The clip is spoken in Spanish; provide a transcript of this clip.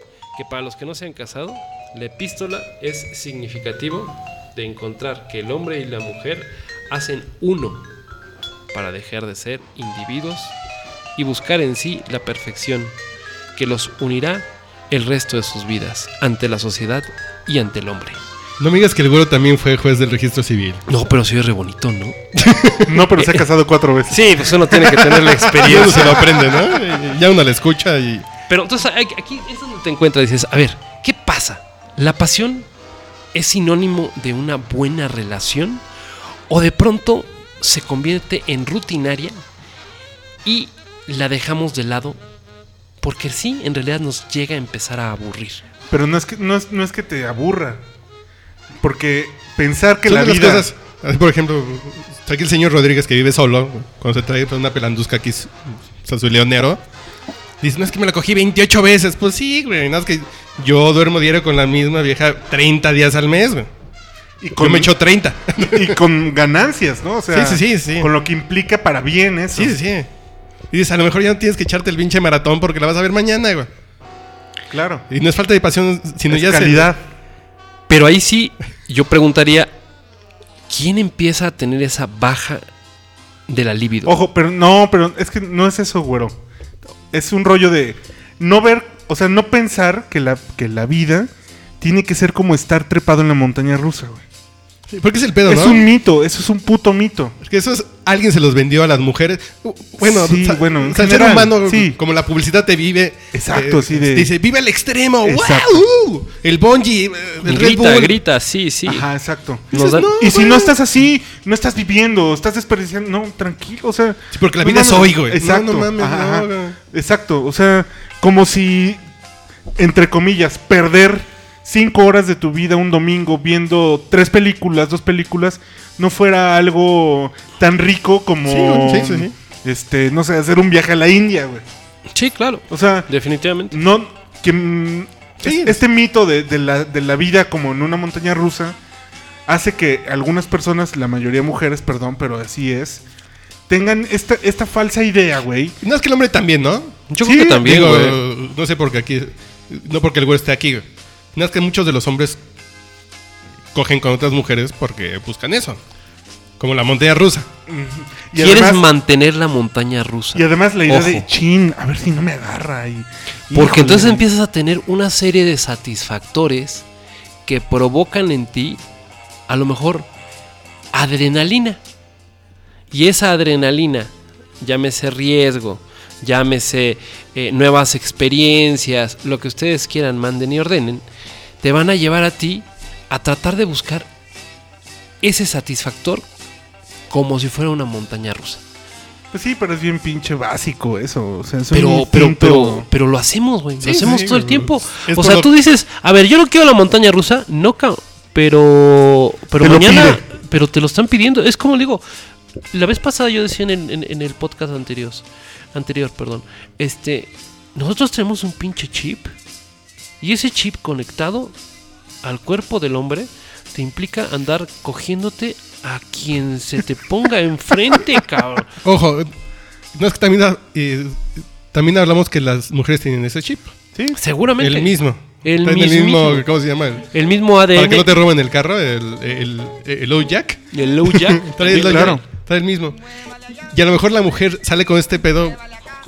Que para los que no se han casado, la epístola es significativo de encontrar que el hombre y la mujer hacen uno para dejar de ser individuos y buscar en sí la perfección que los unirá el resto de sus vidas ante la sociedad y ante el hombre. No me digas que el güero también fue juez del registro civil. No, pero soy re bonito, ¿no? No, pero se ha casado cuatro veces. Sí, pues uno tiene que tener la Y uno se experiencia. lo aprende, ¿no? Ya uno la escucha y. Pero entonces hay- aquí es donde te encuentras, dices, a ver, ¿qué pasa? ¿La pasión es sinónimo de una buena relación? ¿O de pronto se convierte en rutinaria y la dejamos de lado? Porque sí, en realidad nos llega a empezar a aburrir. Pero no es que, no es, no es que te aburra. Porque pensar que Son la de las vida. cosas, así, por ejemplo, está aquí el señor Rodríguez que vive solo, cuando se trae pues, una pelandusca aquí, su, su leonero, dice, no es que me la cogí 28 veces, pues sí, güey, no es que yo duermo diario con la misma vieja 30 días al mes, güey. y con, Yo me echo 30. y con ganancias, ¿no? O sea, Sí, sí, sí, sí. con lo que implica para bien eso. sí, sí, sí. Y dices, a lo mejor ya no tienes que echarte el pinche maratón porque la vas a ver mañana, güey. Claro. Y no es falta de pasión, sino Es ya es el- calidad. Pero ahí sí, yo preguntaría, ¿quién empieza a tener esa baja de la libido? Ojo, pero no, pero es que no es eso, güero. Es un rollo de no ver, o sea, no pensar que la, que la vida tiene que ser como estar trepado en la montaña rusa, güey. Sí, Porque es el pedo, es ¿no? un mito, eso es un puto mito. Porque eso es, alguien se los vendió a las mujeres. Uh, Bueno, Sí, o sea, bueno, en o sea, el general, ser humano, sí. como la publicidad te vive. Exacto, sí, de- te Dice, vive el extremo, Exacto. ¡wow! El bungee, eh, el Red grita, Bull". grita, sí, sí. Ajá, exacto. Nos dan- "No, y si güey". no estás así, no estás viviendo, estás desperdiciando. No, tranquilo, o sea. Sí, porque la no vida es mames. hoy, güey. No, Exacto. no mames, ajá, no, ajá. güey. Exacto, o sea, como si entre comillas, perder cinco horas de tu vida un domingo viendo tres películas, dos películas, no fuera algo tan rico como, Sí, sí, sí, este, no sé, hacer un viaje a la India, güey. Sí, claro. O sea, Definitivamente. no, que mm, Sí. es- este mito de, de la, de la vida como en una montaña rusa hace que algunas personas, la mayoría mujeres, perdón, pero así es, tengan esta, esta falsa idea, güey. No es que el hombre también, ¿no? Yo sí, creo que también, Digo, güey. no sé por qué aquí. No porque el güey esté aquí. güey. No es que muchos de los hombres cogen con otras mujeres porque buscan eso. Como la montaña rusa. Y Quieres además- mantener la montaña rusa. Y además la idea Ojo. de chin, a ver si no me agarra. Y, Porque híjole, entonces empiezas a tener una serie de satisfactores que provocan en ti, a lo mejor, adrenalina. Y esa adrenalina, llámese riesgo, llámese eh, nuevas experiencias, lo que ustedes quieran, manden y ordenen, te van a llevar a ti a tratar de buscar ese satisfactor como si fuera una montaña rusa. Pues sí, pero es bien pinche básico eso. O sea, es un Pero, pero, instinto- pero, pero lo hacemos, güey. Sí, lo hacemos sí, todo el güey. tiempo. Es o por sea, lo- tú dices, a ver, yo no quiero la montaña rusa, no, ca- pero, pero Te lo mañana, pide. pero te lo están pidiendo. Es como digo, la vez pasada yo decía en, el- en- en el podcast anterior, anterior, perdón, este, nosotros tenemos un pinche chip y ese chip conectado al cuerpo del hombre te implica andar cogiéndote a quien se te ponga enfrente, cabrón. Ojo, no es que también, ha- eh, también hablamos que las mujeres tienen ese chip. Sí, Seguramente. El mismo. El Traen mismísimo. ¿Cómo se llama? El- El mismo ADN. Para que no te roben el carro, el, el, el, el Jack. El low jack. Trae el, Bien, Lojack, claro. trae el mismo. Y a lo mejor la mujer sale con este pedo